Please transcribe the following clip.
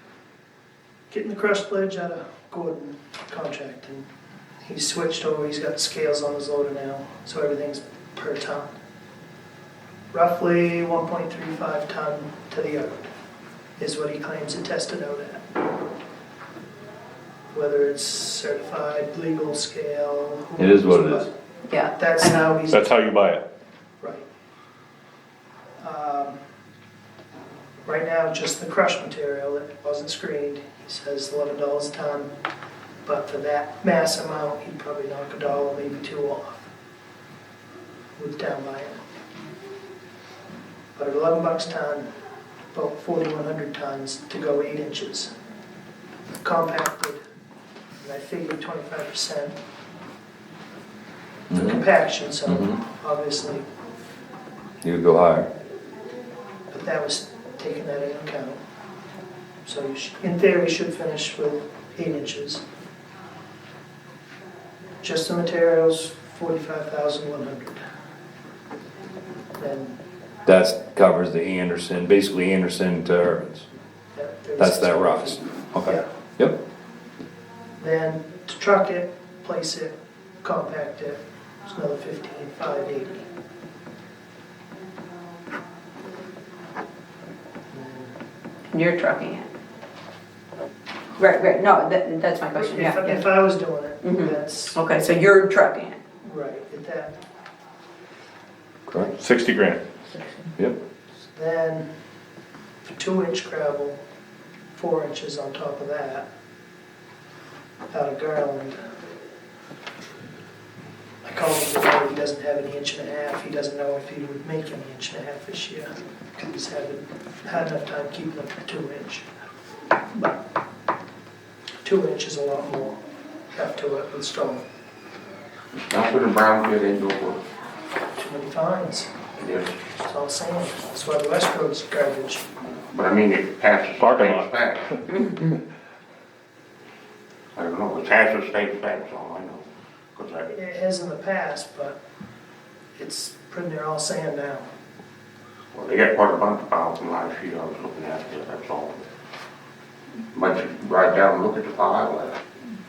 Getting the crush ledge out of Gordon contract and he's switched over, he's got scales on his loader now, so everything's per ton. Roughly one point three five ton to the yard is what he claims it tested out at. Whether it's certified, legal scale. who It is knows, what it is. yeah. but That's how he's That's how you buy it. Right. Um, Right now, just the crushed material that wasn't screened, he says eleven dollars a ton. But for that mass amount, he'd probably knock a dollar, maybe two off with down buying. But at eleven bucks a ton, about forty-one hundred tons to go eight inches. Compacted, and I figured twenty-five percent for Mhm. compaction, so Mhm. obviously You would go higher. But that was taking that into account. So you sh- in theory, you should finish with eight inches. Just the materials, forty-five thousand one hundred. Then, That covers the Anderson, basically Anderson to Irvin's. that That's that 36,000. rocks. Okay. Yeah. Yep. Then to truck it, place it, compact it, it's another fifteen, five eighty. And You're trucking it. Right, right, no, that, that's my question, If, yeah, I- yeah. if I was doing it, Mhm. that's, Okay, so you're trucking it. right, at that Correct. Sixty grand. Yep. Then, two inch gravel, four inches on top of that, out of Garland. I called him today, he doesn't have an inch and a half, he doesn't know if he would make an inch and a half this year, because he's had, had enough time keeping up to two inch. But Two inch is a lot more, have to it with stone, That's what a brownfield indoor work. too many fines, is. it's all sand, that's why the West Road's garbage. But I mean, it passes. Parking state lot. specs. I don't know, it passes state specs, all I know. 'Cause I- It has in the past, but it's pretty near all sand now. well, they got quite a bunch of piles from last year, I was looking at it, that's all. But you write down, and look at the pile, uh,